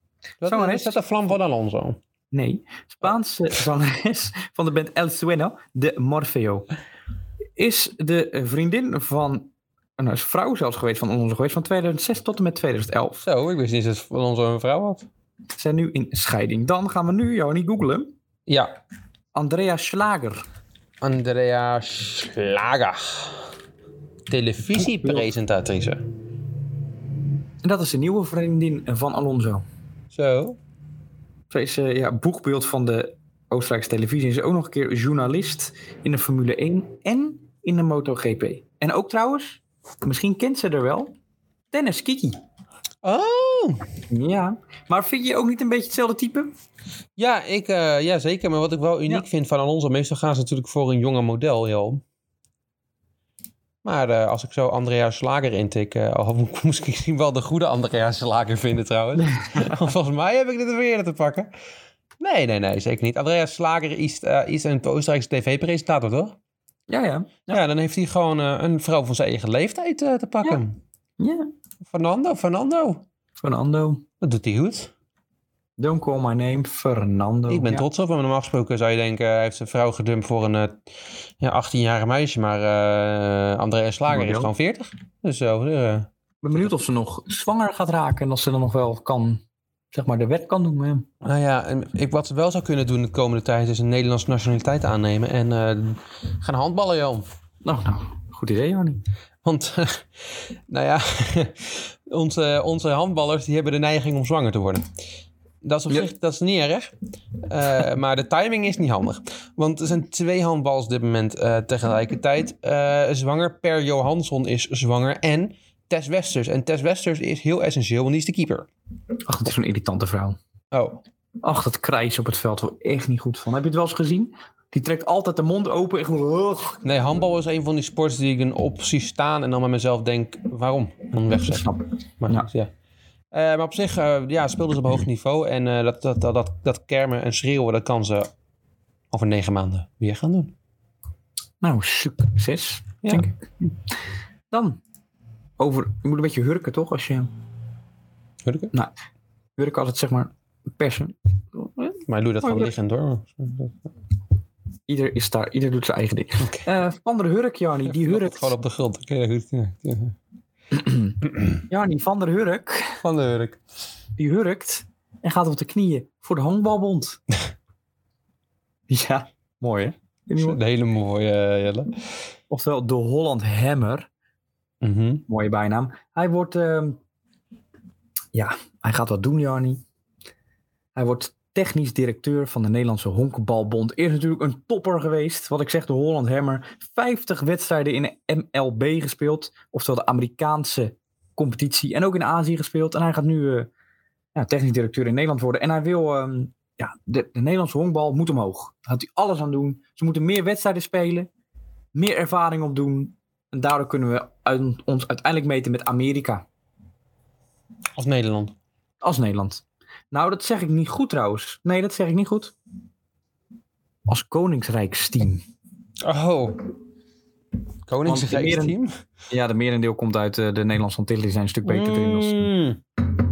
dat- zangeres. Is dat de vlam van Alonso? Nee. Spaanse zangeres van de band El Sueno de Morfeo. Is de vriendin van, nou is vrouw zelfs geweest van onze geweest, van 2006 tot en met 2011. Zo, ik wist niet eens dat Alonso een vrouw had. Ze zijn nu in scheiding. Dan gaan we nu, jou niet googlen, Ja, Andrea Schlager. Andrea Schlager. Televisiepresentatrice. En dat is de nieuwe vriendin van Alonso. Zo. Ze is eh, ja, boegbeeld van de Oostenrijkse televisie. Ze is ook nog een keer journalist in de Formule 1 en in de MotoGP. En ook trouwens, misschien kent ze er wel, Dennis Kiki. Oh! Ja, maar vind je ook niet een beetje hetzelfde type? Ja, ik, eh, ja, zeker. Maar wat ik wel uniek vind van Alonso... meestal gaan ze natuurlijk voor een jonge model, joh. Maar eh, als ik zo Andrea Slager intik... eh oh, moet ik misschien wel de goede Andrea Slager vinden trouwens. Want volgens mij heb ik dit weer te pakken. Nee, nee, nee, zeker niet. Andrea Slager is, eh, is een Oostenrijkse tv-presentator, toch? Ja, ja. Ja. dan heeft hij gewoon eh, een vrouw van zijn eigen leeftijd eh, te pakken. Ja. Fernando, Fernando. Fernando. Dat doet hij goed. Don't call my name Fernando. ik ben Ja. trots op hem. Normaal gesproken zou je denken, hij heeft zijn vrouw gedumpt voor een eh, ja, 18-jarige meisje. Maar eh André Slager Model. is gewoon 40. Dus zo. eh, Ik ben benieuwd of ze nog zwanger gaat raken en of ze dan nog wel kan, zeg maar, de wet kan doen. hè. nou ja, en ik, wat ze wel zou kunnen doen de komende tijd is een Nederlandse nationaliteit aannemen. En eh, gaan handballen, joh. Nou, nou, goed idee, Jarnie. Want, nou ja, onze, onze handballers die hebben de neiging om zwanger te worden. Dat is op Ja. zich dat is niet erg, Eh, maar de timing is niet handig. Want er zijn twee handballers op dit moment eh, tegelijkertijd eh, zwanger. Per Johansson is zwanger en Tess Westers. En Tess Westers is heel essentieel, want die is de keeper. Ach, dat is zo'n irritante vrouw. Oh, Ach, dat krijs op het veld, word ik echt niet goed van. Heb je het wel eens gezien? Die trekt altijd de mond open en gewoon... "Ugh." nee, handbal is een van die sports die ik een op zie staan en dan bij mezelf denk, waarom? Dan Ik wegzet. snap het. Maar, Ja. goed, ja. Eh, maar op zich eh, ja, speelden ze op hoog niveau. En eh, dat, dat, dat, dat, dat kermen en schreeuwen, dat kan ze over negen maanden weer gaan doen. Nou, succes, Ja. denk ik. Dan, over... Je moet een beetje hurken, toch? Als je Weet ik het? hurken altijd, zeg maar, persen. Maar doe dat Oh, gewoon ja. liggend hoor. Ieder is daar, ieder doet zijn eigen ding. Eh, van der Hurk, Jarnie, die hurkt. Gewoon op de grond. eh, Oké, ja, goed. Ja, ja. Jarnie, van der Hurk, Van de hurk. die hurkt en gaat op de knieën voor de honkbalbond. ja, mooi hè? Dat is Een hele mooie eh, Jelle. Oftewel de Holland Hammer, Mhm. mooie bijnaam. Hij wordt, ehm, ja, hij gaat wat doen, Jarnie. Hij wordt technisch directeur van de Nederlandse Honkbalbond. Eerst natuurlijk een topper geweest, wat ik zeg, de Holland Hammer. 50 wedstrijden in de MLB gespeeld, oftewel de Amerikaanse competitie. En ook in Azië gespeeld. En hij gaat nu eh, ja, technisch directeur in Nederland worden. En hij wil, ehm, ja, de, de Nederlandse honkbal moet omhoog. Daar gaat hij alles aan doen. Ze moeten meer wedstrijden spelen, meer ervaring opdoen. En daardoor kunnen we uit- ons uiteindelijk meten met Amerika Als Nederland. als Nederland. Nou, dat zeg ik niet goed trouwens. Nee, dat zeg ik niet goed. Als Koningsrijksteam. Oh. Koningsrijksteam? Ja, de merendeel komt uit eh, de Nederlandse Antillen. Die zijn een stuk beter erin. als- Mm.